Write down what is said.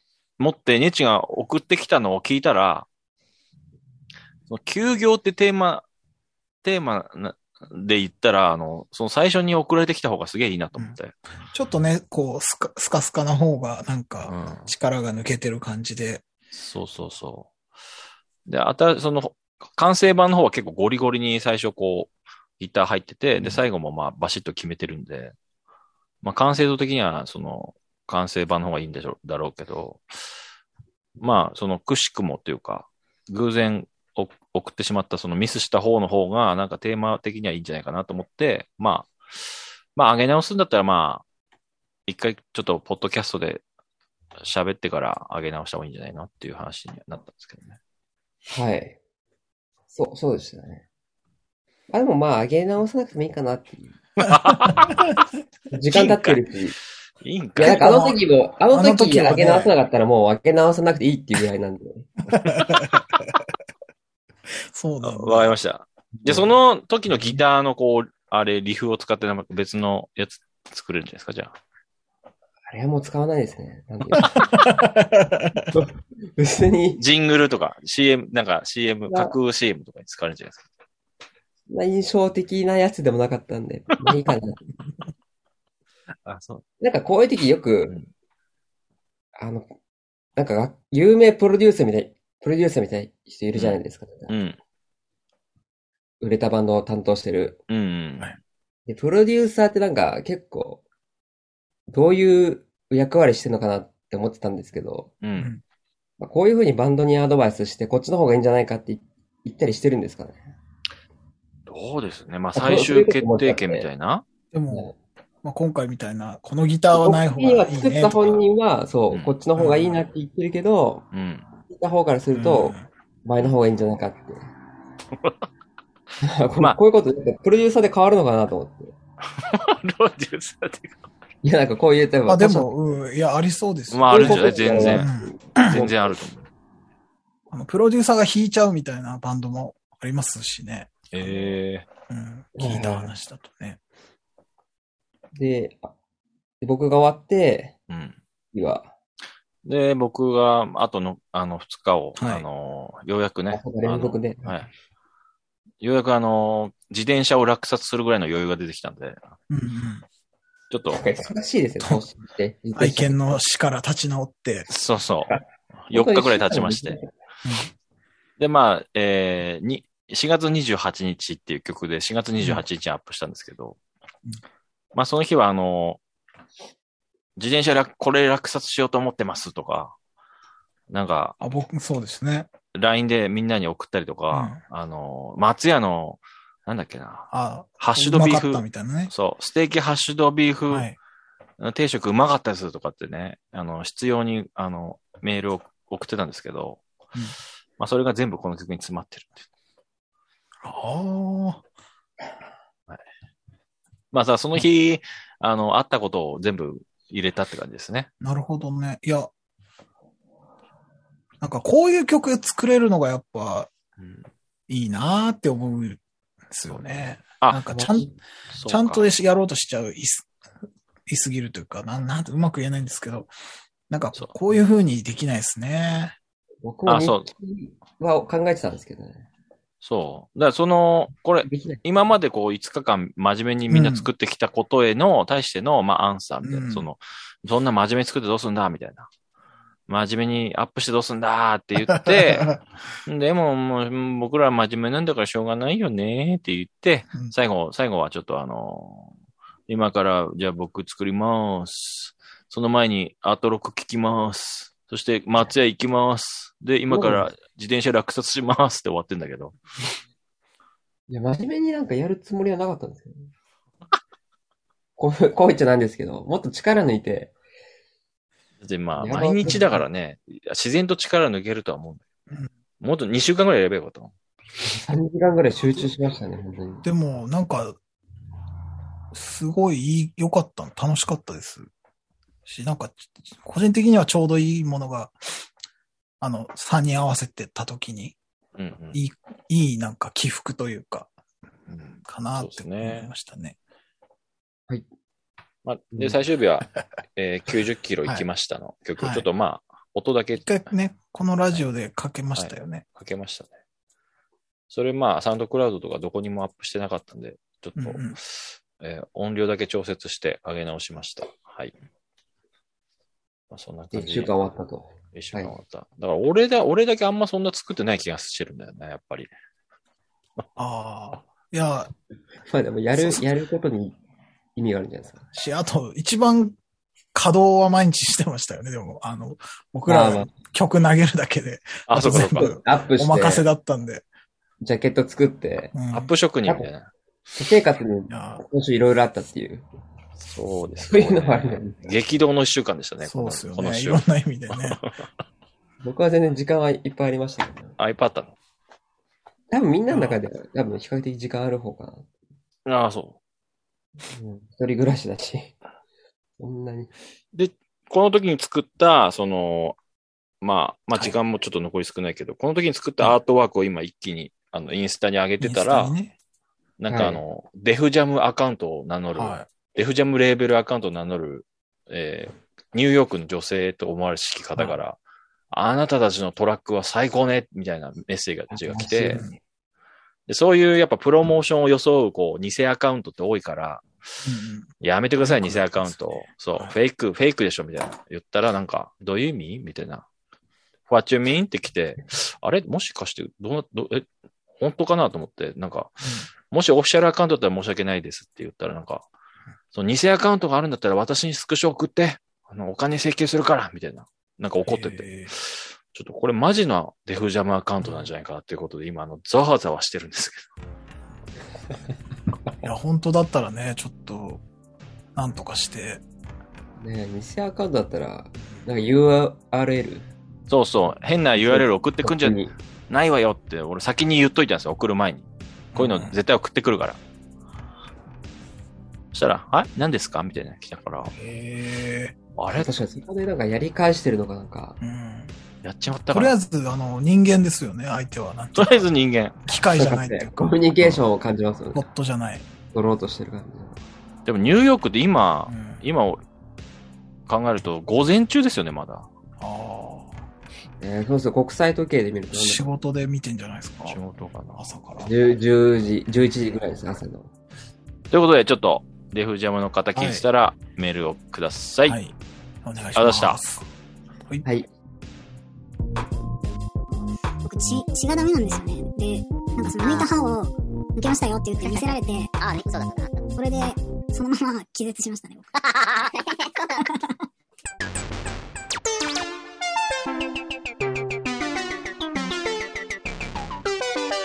持って、ネチが送ってきたのを聞いたら、その休業ってテーマ、テーマなで言ったら、あの、その最初に送られてきた方がすげえいいなと思って。ちょっとね、こう、スカスカスカな方が、なんか、うん力が抜けてる感じで。そうそうそう。で、あた、その、完成版の方は結構ゴリゴリに最初こう、ギター入ってて、うんで、最後もまあバシッと決めてるんで、まあ完成度的にはその、完成版の方がいいんでしょだろうけど、まあ、その、くしくもというか、偶然お送ってしまったそのミスした方の方が、なんかテーマ的にはいいんじゃないかなと思って、まあ、まあ上げ直すんだったらまあ、一回ちょっとポッドキャストで喋ってから上げ直した方がいいんじゃないのっていう話になったんですけどね。はい。そう、そうでしたね。あ、でもまあ、上げ直さなくてもいいかなっ ていう。時間経ってるし。いいんいかや、いなんかあの時も、あのあの時時はね上げ直さなかったらもう上げ直さなくていいっていうぐらいなんで。そうだ、ね。わかりました。じゃあその、の時のギターのこう、あれ、リフを使ってなんか別のやつ作れるんじゃないですか、じゃあ。あれはもう使わないですね。なんで別に、ジングルとか、CM、なんか CM、架空 CM とかに使われるんじゃないですか。そんな印象的なやつでもなかったんで、まあいいかな。あ、そう。なんかこういう時よく、うんあの、なんかが、有名プロデューサーみたい、プロデューサーみたいな人いるじゃないですか。うん。売れたバンドを担当してる。うんはい。で、プロデューサーってなんか結構、どういう役割してるのかなって思ってたんですけど、うん。まあ、こういうふうにバンドにアドバイスして、こっちの方がいいんじゃないかって言ったりしてるんですかね。どうですね。まあ、あそう最終決定権みたいな。ではも、まあ、今回みたいな、このギターはない方がいい作っねたとか。本人は、そうう、んこっちの方がいいなって言ってるけど、うん。聞いた方からすると、前の方がいいんじゃないかって。 こまあこういうことって、プロデューサーで変わるのかなと思って。 ロデューサーっていうかいや、なんかこういう、例えうん、ばあ、で他社も、うん、いや、ありそうですよ。まあ、あるんじゃない広全告とか然。うん全然あると思う。あのプロデューサーが弾いちゃうみたいなバンドもありますしね。ええうん、聞いた話だとね。で、あで僕が終わって、うん。次は、で、僕が、あとの、あの、二日を、はいあの、ようやくね。あ連続であのはい。ようやくあの、自転車を落札するぐらいの余裕が出てきたんで、うんうん。ちょっとなん、か忙しいですよ、投資って。愛犬の死から立ち直って。そうそう。4日ぐらい経ちまして。。で、まあ、えー、に、4月28日っていう曲で、4月28日にアップしたんですけど、うんまあ、その日は、あの、自転車落これ落札しようと思ってますとか、なんか、あ、僕、そうですね。 LINE でみんなに送ったりとか、あの、松屋の、なんだっけな、あ、ハッシュドビーうまかったフ、みたいなね。そう、ステーキハッシュドビーフ、はい。定食うまかったですとかってね、あの、必要に、あの、メールを送ってたんですけど、うんまあ、それが全部この曲に詰まってるっていうああ。まあさ、その日、あの、あったことを全部入れたって感じですね。なるほどね。いや、なんかこういう曲作れるのがやっぱいいなーって思うんですよね。あなんかちゃん、ちそうかゃんとやろうとしちゃう、いす、いすぎるというか、なん、なんてうまく言えないんですけど、なんかそうこういう風にできないですね。僕もあそう日記は考えてたんですけどね。そう。だからその、これ、できない。今までこう5日間真面目にみんな作ってきたことへの、対しての、まあ、アンサーみたいな、うんその、そんな真面目に作ってどうすんだみたいな。真面目にアップしてどうすんだって言 って、でも、もう僕ら真面目なんだからしょうがないよねって言って、うん最後、最後はちょっとあの今から、じゃあ僕作ります。その前にアートロック聞きます。そして松屋行きます。で、今から自転車落札しますって終わってんだけど。いや、真面目になんかやるつもりはなかったんですけど、ね。 こう、こう言っちゃなんですけど、もっと力抜いて、だってまあ、やば毎日だからね、自然と力抜けるとは思うんだけどうんもっと2週間ぐらいやればよかったの。 3時間ぐらい集中しましたね、本当に。でも、なんか、すごいいい良かったの、楽しかったです。し、なんか、個人的にはちょうどいいものが、あの、3人合わせてた時に、うんうんいい、いいなんか起伏というか、うんかなっそうですて思ねいましたね。まあ、うで、ん最終日は、えー90キロ行きましたの曲、はいちょっとまあ、音だけ一回ね、このラジオでかけましたよね。かけましたね。それまあ、サウンドクラウドとかどこにもアップしてなかったんで、ちょっと、うんうんえー音量だけ調節して上げ直しました。はい。まあ、そんな感1じ。週間終わったと。 一週間終わった。だから俺だ、俺だけあんまそんな作ってない気がしてるんだよね、やっぱり。ああ。いや、まあでも、やそるうそ、うやることに意味があるんじゃないですか。し、あと、一番稼働は毎日してましたよね。でも、あの、僕まあら曲投げるだけで、あ、そうかそうか全。部アップお任せして、だったんで。ジャケット作って、うんアップ職人みたいな。私生活にいや今週いろいろあったっていう。そうですそうね、いうのもあるんですね激動の一週間でしたね、そうですよこのこのね。い週ろん。な意味でね。僕は全然時間はいっぱいありましたけど、 iPad の。多分みんなの中で、多分比較的時間ある方かな。ああ、そう。うん一人暮らしだし。そんなに。で、この時に作った、その、まあ、まあはい時間もちょっと残り少ないけど、この時に作ったアートワークを今一気に、あの、インスタに上げてたインスらタ、にねなんかあの、デフジャムアカウントを名乗る、はデフジャムレーベルアカウントを名乗る、えーニューヨークの女性と思われしき方から、あなたたちのトラックは最高ね、みたいなメッセージが来て、うんでそういうやっぱプロモーションを装う、こう、偽アカウントって多いから、うんやめてください、偽アカウンそうト。そう、はいフェイク、フェイクでしょ、みたいな。言ったらなんか、どういう意味みたいな。 What you mean? って来て、あれもしかして、どうな、どえ、本当かなと思って、なんか、もしオフィシャルアカウントだったら申し訳ないですって言ったら、なんか、その偽アカウントがあるんだったら私にスクショ送って、あの、お金請求するから、みたいな。なんか怒ってて。えーちょっとこれマジなデフジャムアカウントなんじゃないかなっていうことで、今、あの、ざわざわしてるんですけいや、本当だったらね、ちょっと、なんとかして、ねえ、偽アカウントだったら、なんか URL? ど。そうそう、変な URL 送ってくんじゃにないわよって、俺先に言っといたんですよ、送る前に。こういうの絶対送ってくるから。そしたら、はい何ですかみたいなの来たから、えあれ確かにそこでなんかやり返してるのがなんか、ーうん。やっちまったとかりあら。えず、あの、人間ですよね、相手は。なんてとりあえず人間。機械じゃないっていうねか、コミュニケーションを感じますよボね。ットじゃない。取ろうとしてる感じ。でもニューヨークで今う、ん、今考えると午前中ですよね、まだ。あえー、そうですよ、国際時計で見るあ、となんだ仕事で見てんじゃないですか。仕事かな。朝から。 10 10時、11時ぐらいです、朝の。ということで、ちょっと、デフジャムの方聞いたらメールをください。はい。お願いしありがとうごまざいましす。はい。僕血、血がダメなんですよね。で、なんかその抜いた歯を抜けましたよって言って見せられて、ああ、ね、そうだったな。それで、そのまま気絶しましたね、僕。